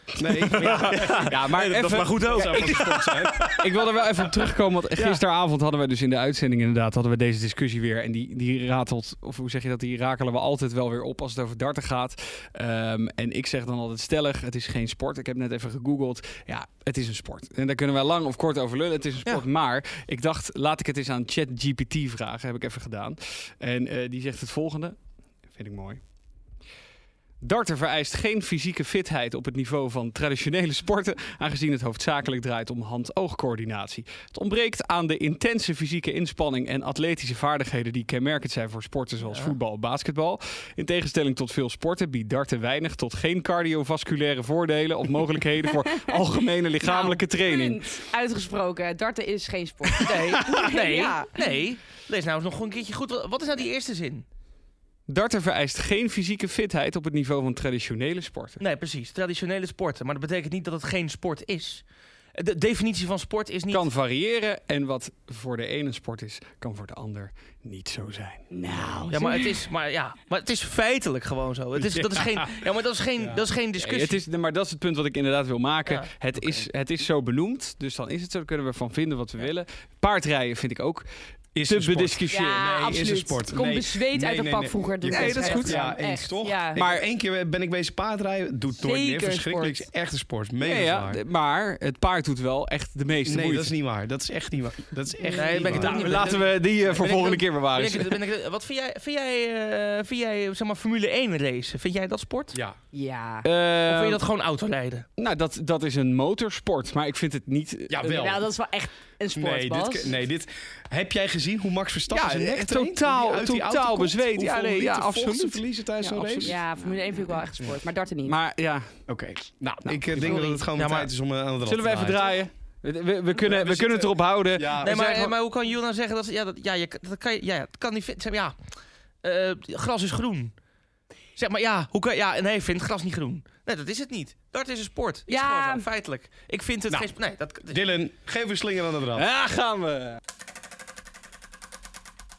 Nee, ja, Ja, maar dat is even- maar goed ook. Zou van sport zijn. Ik wil er wel even op terugkomen, want gisteravond hadden we dus in de uitzending inderdaad hadden we deze discussie weer. En die, die ratelt, of hoe zeg je dat, die rakelen we altijd wel weer op als het over darten gaat. Ehm, en ik zeg dan altijd stellig, het is geen sport. Ik heb net even gegoogeld, ja, het is een sport. En daar kunnen wij lang of kort over lullen, het is een sport. Maar ik dacht, laat ik het eens aan ChatGPT vragen, heb ik even gedaan. En eh, die zegt het volgende, vind ik mooi. Darten vereist geen fysieke fitheid op het niveau van traditionele sporten, aangezien het hoofdzakelijk draait om hand-oogcoördinatie. Het ontbreekt aan de intense fysieke inspanning en atletische vaardigheden die kenmerkend zijn voor sporten zoals voetbal en basketbal. In tegenstelling tot veel sporten biedt darten weinig tot geen cardiovasculaire voordelen of mogelijkheden voor algemene lichamelijke Nou, training. punt. Uitgesproken, darten is geen sport. Nee, nee, Ja. nee. Lees nou eens nog een keertje goed. Wat- Wat is nou die eerste zin? Darten vereist geen fysieke fitheid op het niveau van traditionele sporten. Nee, precies. Traditionele sporten. Maar dat betekent niet dat het geen sport is. De definitie van sport is niet... Kan variëren en wat voor de ene sport is, kan voor de ander niet zo zijn. nou, Ja, maar het is, maar ja, maar het is feitelijk gewoon zo. Het is, dat is geen, ja, maar dat is geen, dat is geen discussie. Nee, het is, nee, maar dat is het punt wat ik inderdaad wil maken. Ja. Het, is, het is zo benoemd, dus dan is het zo. Daar kunnen we van vinden wat we willen. Paardrijden vind ik ook Is te een sport. bediscussiëren. Nee, Ja, is een absoluut. sport. Kom Nee. bezweet Nee, uit nee, een pak nee. vroeger. Je doet komt- het Nee, dat is echt. goed. Ja, eens echt. toch? Ja. Maar één keer ben ik wezen paardrijden. Doet nooit meer. Zeker Verschrikkelijk. sport. Is echt een sport. Ja, Mega ja, zwaar. d- maar het paard doet wel echt de meeste Nee, moeite. dat is niet waar. Dat is echt niet waar. Dat is echt Nee, ben niet ik het waar. ook niet Nou, Laten we die eh, voor ik volgende ook- keer bewaren. Ben ik, ben ik, wat vind jij, vind jij, eh, vind jij zeg maar Formule 1 racen? Vind jij dat sport? Ja. Ja. Eh, Of vind je dat gewoon autorijden? Nou, dat, dat is een motorsport, maar ik vind het niet... Ja, wel. Ja, Nou, dat is wel echt een sport, nee, dit, Bas. ke- nee, dit... Heb jij gezien hoe Max Verstappen Ja, zijn eh, nek traint? totaal- Hoe die uit die totaal auto komt? bezweet. Hoeveel Ja, nee, ja, liter vocht ze absoluut. verliezen tijdens Ja, zo'n race? absoluut. Ja, Formule 1 vind ik wel echt sport, maar darten niet. Maar ja, Oké. Nou, ik eh, denk Sorry. dat het gewoon Ja, maar- tijd is om eh, aan de rand zullen we te even draaien. draaien? We, we- we kunnen, we zitten- kunnen het erop houden. Ja, Nee, we maar, zijn gewoon- maar hoe kan Jules nou zeggen dat ze- ja, dat, ja, je, dat kan je, ja, ja, het kan niet fit- zeg maar, ja, eh, gras is groen. Zeg maar ja, hoe kan, ja, en nee, ik vind gras niet groen. Nee, dat is het niet. Dat is een sport. Het is Ja. gewoon zo, feitelijk. Ik vind het Nou, geen sp- Nee, dat, dat- Dylan, geef een slinger aan de rand. Daar gaan we.